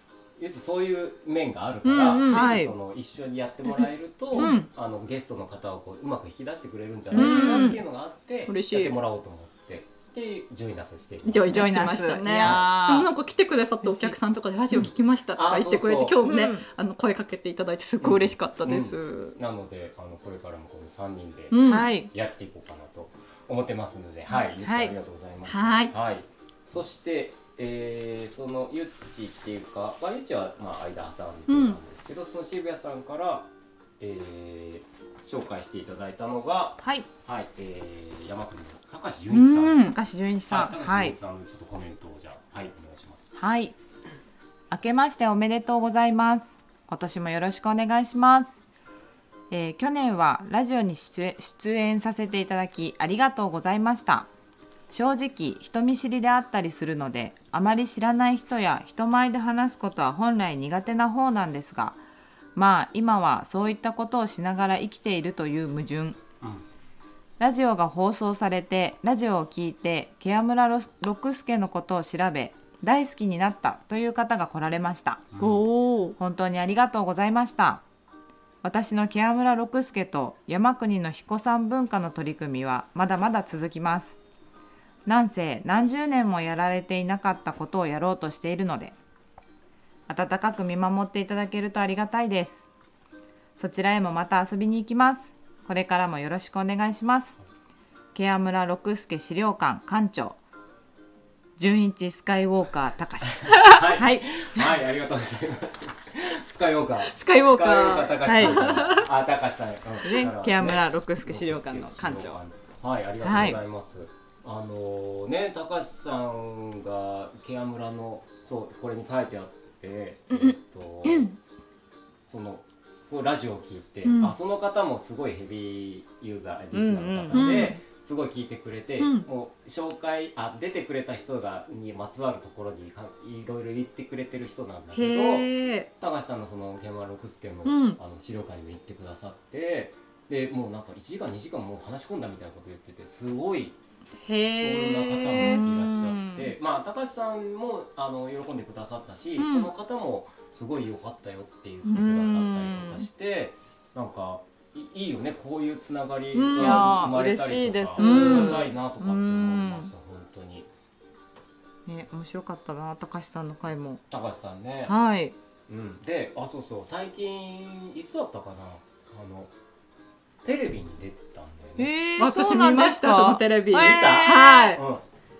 うちそういう面があるから、うんうんはいその一緒にやってもらえると、うんあのゲストの方をこううまく引き出してくれるんじゃないかなっていうのがあって、うん嬉しいやってもらおうと思ってでジョイナスしてるジョイジジョョイイナナススしたね。でもいやーなんか来てくださったお客さんとかでラジオ聞きましたとか言ってくれうんて、あ今日もねうん、あの声かけていただいてすっごい嬉しかったです。うんなのであのこれからもこの3人でははい。いやっていこうかなと思ってますので、はい、ゆっちゃんありがとうございます。はいそして、えーそのゆっちっていうか、まあ、ゆっちはまあ間挟んでなんですけど、その渋谷さんから、えー紹介していただいたのが、はいはい、えー、山国の高う橋純一さん。はい、ん。高橋純一さん高橋は純い一さんのちょっとコメントをじゃあ、はい、お願いします。はい。明けましておめでとうございます。今年もよろしくお願いします。えー去年はラジオに出演出演させていただきありがとうございました。正直人見知りであったりするのであまり知らない人や人前で話すことは本来苦手な方なんですがまあ今はそういったことをしながら生きているという矛盾うん、ラジオが放送されてラジオを聞いてケア村ロスロックスケのことを調べ大好きになったという方が来られましたおー本当にありがとうございました私のケア村ロックスケと山国の彦さん文化の取り組みはまだまだ続きますなんせ何十年もやられていなかったことをやろうとしているので温かく見守っていただけるとありがたいですそちらへもまた遊びに行きますこれからもよろしくお願いしますケア村六助資料館館長純一スカイウォーカー 隆はい、は、はいいありがとうござい ます。スカイウォーカー。スカイウォースカカイウォーー。カー高橋さんから。あ、高橋さん。うんねから、ケア村六助資料館の館長。はい、ありがとうございます。あのね、高橋さんがケア村の、そう、これに書いてあって、えっと。その、こうラジオを聞いて、うんあ、その方もすごいヘビーユーザー、リスナーのうん方うんうでん。すごい聞いてくれて、うんもう紹介あ出てくれた人がにまつわるところにかいろいろ言ってくれてる人なんだけどへえ。高橋さんのその現場六助も、うんあの資料館にも行ってくださってでもうなんか1時間2時間もう話し込んだみたいなこと言っててすごいそへんな方え。もいらっしゃってまあ高橋さんもあの喜んでくださったし、うんその方もすごい良かったよって言ってくださったりとかして、なんかいいいよねこういうつながりがうんいや生まれた嬉しりいとでか、すありがたいなとかって思います、うん本当にね面白かったな高橋さんの回も高橋さんね。はいうん、であそうそう最近いつだったかなあのテレビに出てたんだよね、え私見ましたそのテレビ、えーはいうん、